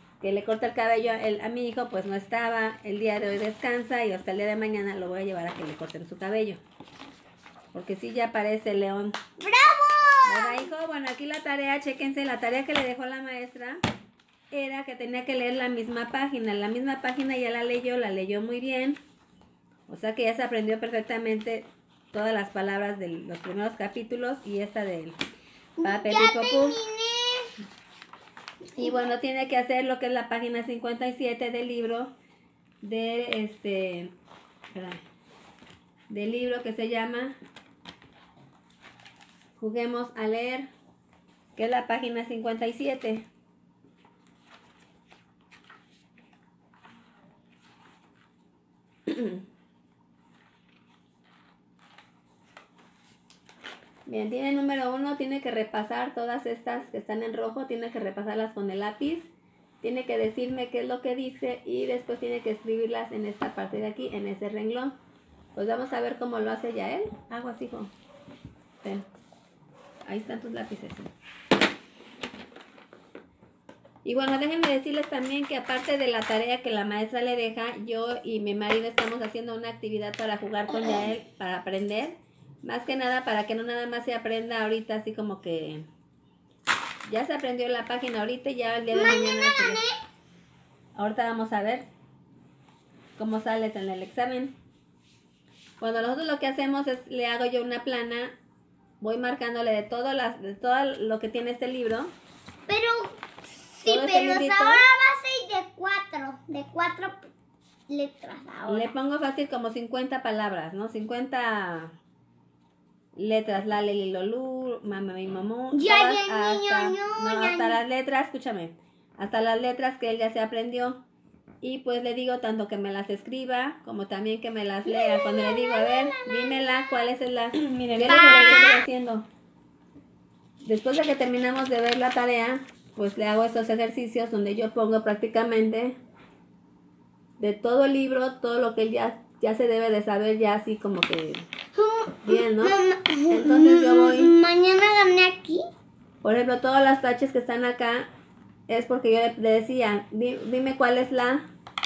que le corta el cabello el- a mi hijo, pues no estaba. El día de hoy descansa y hasta el día de mañana lo voy a llevar a que le corten su cabello. Porque sí ya parece león. ¡Bravo! ¿Verdad, hijo? Bueno, aquí la tarea, chéquense, la tarea que le dejó la maestra era que tenía que leer la misma página. La misma página ya la leyó, la leyó muy bien. O sea que ya se aprendió perfectamente todas las palabras de los primeros capítulos y esta del pape Ya Pipo Pu. terminé. Y bueno, tiene que hacer lo que es la página 57 del libro de este del libro que se llama Juguemos a leer, que es la página 57. Bien, tiene número uno, tiene que repasar todas estas que están en rojo, tiene que repasarlas con el lápiz, tiene que decirme qué es lo que dice y después tiene que escribirlas en esta parte de aquí, en ese renglón. Pues vamos a ver cómo lo hace ya él. Aguas, hijo. Ven. Ahí están tus lápices. Y bueno, déjenme decirles también que aparte de la tarea que la maestra le deja, yo y mi marido estamos haciendo una actividad para jugar con Yael, para aprender. Más que nada para que no nada más se aprenda ahorita así como que ya se aprendió la página ahorita y ya el día de mañana. se le- Ahorita vamos a ver cómo sales en el examen. Cuando nosotros lo que hacemos es le hago yo una plana, voy marcándole de todo las, de todo lo que tiene este libro. Pero, sí, este pero librito. ahora va a ser de cuatro, de cuatro letras ahora. Le pongo fácil como 50 palabras, ¿no? 50 letras, la, leli, lolu, mamá, mi mamá. Ya, todas ya, hasta, no, hasta las letras, escúchame, hasta las letras que él ya se aprendió. Y pues le digo tanto que me las escriba como también que me las lea. Cuando le digo, a ver, dímela, ¿cuál es la? Miren, ya lo estoy haciendo. Después de que terminamos de ver la tarea, pues le hago estos ejercicios donde yo pongo prácticamente de todo el libro, todo lo que él ya, ya se debe de saber ya así como que bien, ¿no? Mamá, Entonces yo voy, Mañana gané aquí. por ejemplo, todas las taches que están acá es porque yo le, decía, "Di- dime cuál es la...